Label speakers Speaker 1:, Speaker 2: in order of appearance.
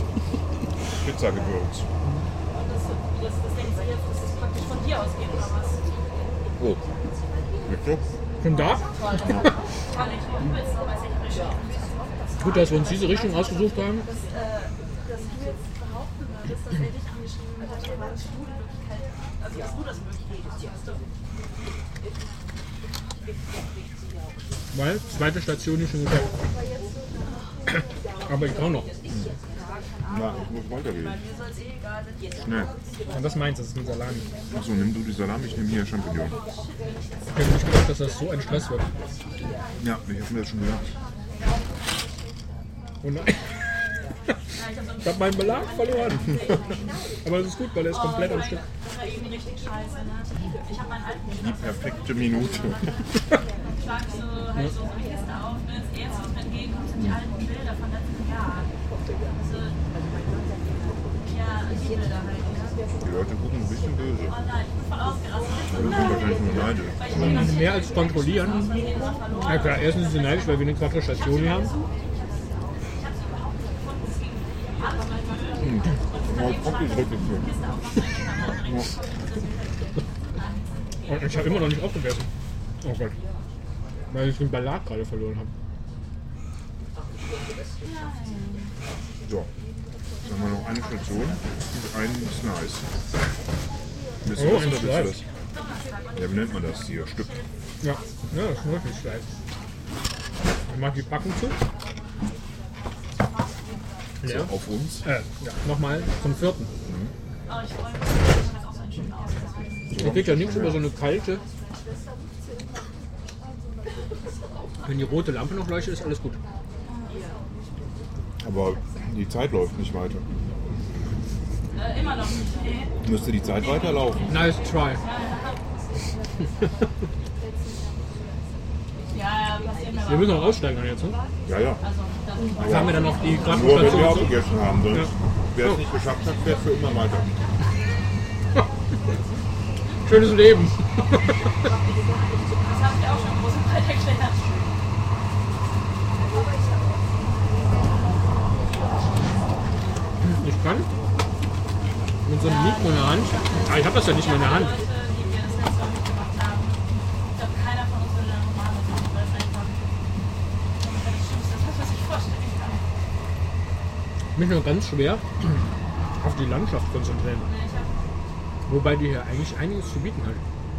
Speaker 1: Pizzagewürz.
Speaker 2: Das, das denkst du jetzt, dass es praktisch von dir ausgeht oder was?
Speaker 1: Oh. Wirklich?
Speaker 3: Schon da?
Speaker 2: Kann ich nicht wissen, weiß ich nicht.
Speaker 3: Gut, dass wir uns diese Richtung ausgesucht haben.
Speaker 2: äh, Dass du jetzt behaupten würdest, dass er dich angeschrieben hat, weil du die Möglichkeit, also dass du das Möglichkeit hast.
Speaker 3: Weil zweite Station ist schon gesagt. Aber ich kann noch.
Speaker 1: Na, ich muss weitergehen. Schnell.
Speaker 3: Und das meinst du, das ist mit Salami.
Speaker 1: Achso, nimm du die Salami, ich nehme hier Champignon.
Speaker 3: Ich hätte nicht gedacht, dass das so ein Stress wird.
Speaker 1: Ja, ich habe mir das schon gedacht.
Speaker 3: Oh nein. Ich habe meinen Belag verloren. Aber es ist gut, weil er ist komplett am Stück.
Speaker 2: Oh, Das war eben richtig scheiße. Ne? Ich habe meinen alten
Speaker 1: Die perfekte Minute.
Speaker 2: Schlag so halt so eine Kiste auf, ne? jetzt kommt entgegen, kommen sind die alten Bilder von letzten Jahr. Also, ja, die Bilder halt. Ne?
Speaker 1: Die Leute gucken ein bisschen böse.
Speaker 2: Oh nein, ich bin voll ausgerastet.
Speaker 1: Die sind wahrscheinlich nur neidisch.
Speaker 3: Mehr als kontrollieren. Ja klar, erstens sind sie neidisch, weil wir eine quattro Station haben.
Speaker 1: Mal Kopfgedrücke für.
Speaker 3: Und ich habe immer noch nicht aufgegessen. Oh Gott. Weil ich den Belag gerade verloren habe.
Speaker 1: So. Dann haben wir noch eine Station und einen Slice. Bist du
Speaker 3: Oh,
Speaker 1: das
Speaker 3: ein
Speaker 1: oder bist
Speaker 3: Slice.
Speaker 1: du das? Ja, wie nennt man das hier? Stück.
Speaker 3: Ja, ja das ist wirklich schlecht. Ich mach die Packung zu.
Speaker 1: So,
Speaker 3: Ja.
Speaker 1: auf uns.
Speaker 3: Äh, ja, nochmal zum vierten.
Speaker 2: Oh, ich freue mich. Ich habe auch so einen schönen Ausdruck.
Speaker 3: Da geht ja nichts über so eine kalte. Wenn die rote Lampe noch leuchtet, ist alles gut.
Speaker 1: Aber die Zeit läuft nicht weiter.
Speaker 2: Äh, immer noch nicht. Nee.
Speaker 1: Müsste die Zeit weiterlaufen.
Speaker 3: Nice try.
Speaker 2: Ja, ja, passiert mir
Speaker 3: Wir
Speaker 2: was.
Speaker 3: müssen noch aussteigen jetzt, ne?
Speaker 1: Ja, ja.
Speaker 2: Also, das ist
Speaker 3: Jetzt haben wir dann noch die
Speaker 1: Nur wenn wir
Speaker 3: Krankenstation.
Speaker 1: aufgegessen haben, sonst
Speaker 3: Also Ja.
Speaker 1: wer es nicht geschafft hat, fährt für immer weiter.
Speaker 3: Schönes Leben.
Speaker 2: Das habt ihr auch schon großen Teil erklärt.
Speaker 3: Ich kann mit so einem Mikro in der Hand. Ah, ich habe das ja nicht mal in der Hand.
Speaker 2: Leute, die wir das letzte Mal mitgemacht haben, ich glaube, keiner von uns würde da normal machen, weil es einfach das Schlimmste ist, was ich vorstellen kann.
Speaker 3: Mich nur ganz schwer auf die Landschaft konzentrieren.
Speaker 2: Ich hab,
Speaker 3: Wobei die hier eigentlich einiges zu bieten hat.